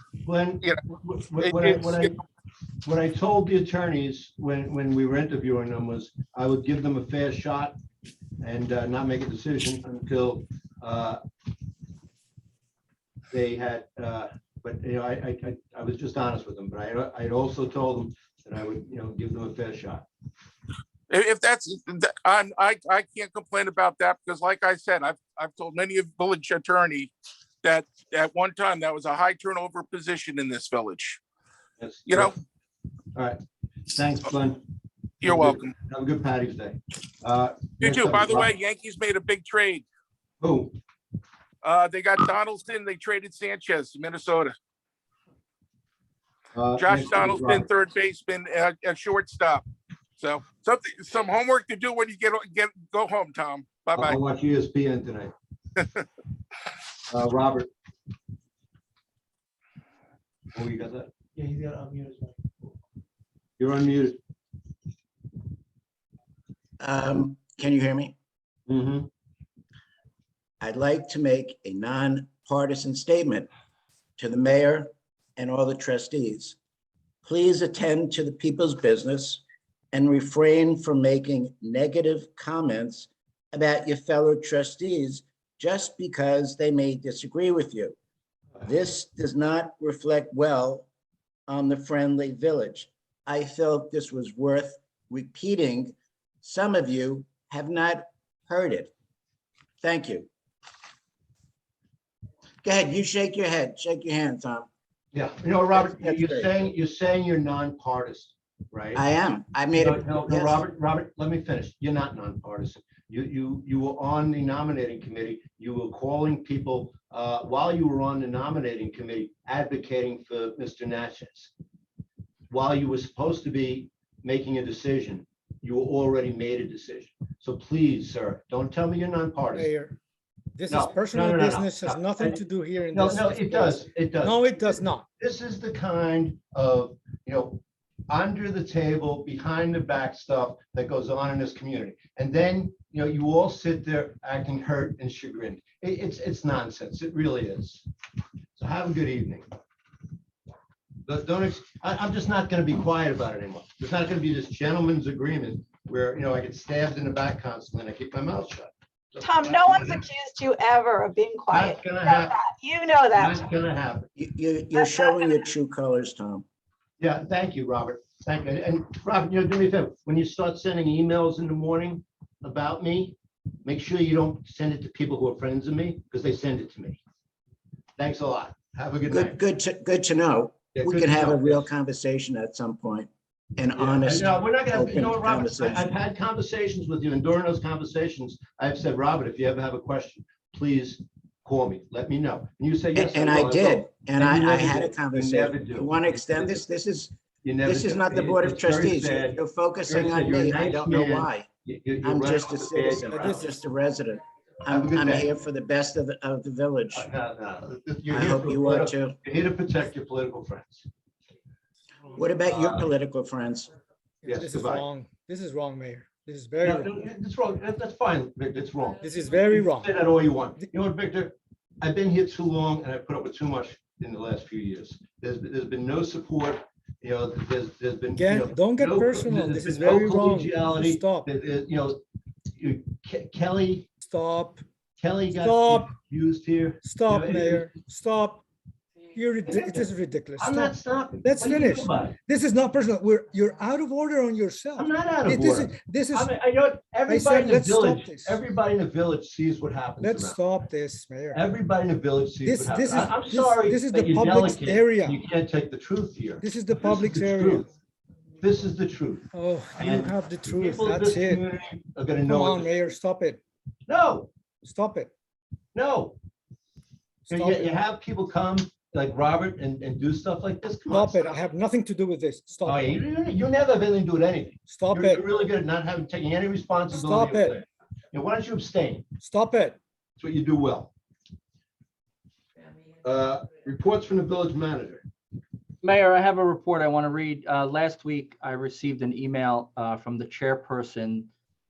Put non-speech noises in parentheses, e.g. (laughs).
Glenn, You wh- wh- it- what I, it's- what I, what I told the attorneys when, when we were interviewing them was I would give them a fair shot and uh, not make a decision until uh, they had, uh, but, you know, I, I, I- I was just honest with them, but I, I also told them that I would, you know, give them a fair shot. i- if that's, that- I'm, I, I can't complain about that because like I said, I've, I've told many of village attorney that at one time, that was a high turnover position in this village. That's- You know- All right. Thanks, Glenn. You're Mm-hmm. welcome. Have a good Patty's Day. Uh, You next too. up By is the Rob- way, Yankees made a big trade. Who? Uh, they got Donaldson, they traded Sanchez, Minnesota. Uh, next Josh up is Donaldson, Robert. third baseman, uh, at shortstop. So something, some homework to do when you get, get, go home, Tom. Bye-bye. I'll watch E ESPN (laughs) tonight. Uh, Robert. Oh, you got that? Yeah, he's got unmute as well. You're unmuted. Um, can you hear me? Mm-hmm. Mhm. I'd like to make a nonpartisan statement to the mayor and all the trustees. Please attend to the people's business and refrain from making negative comments about your fellow trustees just because they may disagree with you. This does not reflect well on the friendly village. I felt this was worth repeating. Some of you have not heard it. Thank you. Go ahead, you shake your head, shake your hand, Tom. Yeah, you know, Robert, That's you're great. saying, you're saying you're nonpartisan, right? I am. I made No, it. no, no, yes. Robert, Robert, let me finish. You're not nonpartisan. You, you, you were on the nominating committee. You were calling people, uh, while you were on the nominating committee, advocating for Mr. Natchez. While you were supposed to be making a decision, you already made a decision. So please, sir, don't tell me you're nonpartisan. Mayor, this No, is no, no, personal no, no, business, has no, nothing I- to do here in No, this. no, it does, it does. No, it does not. this is the kind of, you know, under the table, behind the back stuff that goes on in this community. And then, you know, you all sit there acting hurt and chagrined. It- it's, it's nonsense. It really is. So have a good evening. But don't, ex- I, I'm just not gonna be quiet about it anymore. There's not gonna be this gentleman's agreement where, you know, I get stabbed in the back constantly and I keep my mouth shut. Tom, no one's accused you ever of being quiet. Not gonna You know happen. that. You know that. Not gonna happen. You, you- you're showing your true colors, Tom. Yeah, thank you, Robert. Thank you. And- And Robert, you know, do me a favor, when you start sending emails in the morning about me, make sure you don't send it to people who are friends of me, because they send it to me. Thanks a lot. Have a good Good, night. good to, good to know. Yeah, We good can to have a know. real conversation at some point, an Yeah, honest. No, we're not gonna, you know what, open Robert, I- I've conversation. had conversations with you, and during those conversations, I've said, Robert, if you ever have a question, please call me, let me know. And you say, yes. And I will, did, will." and And you I, I never had a do. You never conversation. do. You want to extend this? This is, You never. this is do. not the It- Board of it's very Trustees. sad. You're Very focusing sad. on You're a me. I nice don't know man. why. You- you- you're I'm right just off a the page. citizen. I'm just a resident. Have a I'm, good I'm day. here for the best of, the of the village. Uh, no, no, You're I here hope for you are politi- too. you're here to protect your political friends. What about your Uh, political friends? Yes, This is goodbye. wrong. This is wrong, Mayor. This is very No, wrong. no, It's wrong, That- that's fine, Victor, it's wrong. This is very You wrong. Say that all you want. You know what, Victor? I've been here too long and I've put up with too much in the last few years. There's, there's been no support, you know, there's, there's been. you know, Again, don't get no- personal. there's This is been no very wrong. collegiality. Stop, There- there- You know, you- Ke- Kelly, stop, Kelly got Stop. used here. stop, it- it- Mayor, stop. You're, ridi- it is ridiculous. I'm Stop. not stopping. Let's What do you do finish. about it? This is not personal. We're, you're out of order on yourself. I'm not out of It- This order. is, this is, I mean, I know everybody in the let's stop village, this. everybody in the village sees what happens let's around. stop this, Mayor. Everybody in the village sees This, what this happens. is, I- I'm this- sorry this is that the you're public's delicate. You area. can't take the truth here. This is the This is public's the area. truth. This is the truth. Oh, you And have the The truth. people of That's this it. community Are gonna know. Come what on, the- Mayor, stop it. No, Stop it. no. You, Stop you- you it. have people come like Robert and, and do stuff like this. Come on. Stop it. I have nothing to do with this. Oh, Stop yeah, it. you, you never have anything to do with anything. Stop You're- it. You're really good at not having, taking any responsibility. Stop of it. things. You know, why don't you abstain? Stop it. That's what you do well. Uh, Reports from the village manager. Mayor, I have a report I want to read. Uh, Last week, I received an email uh, from the chairperson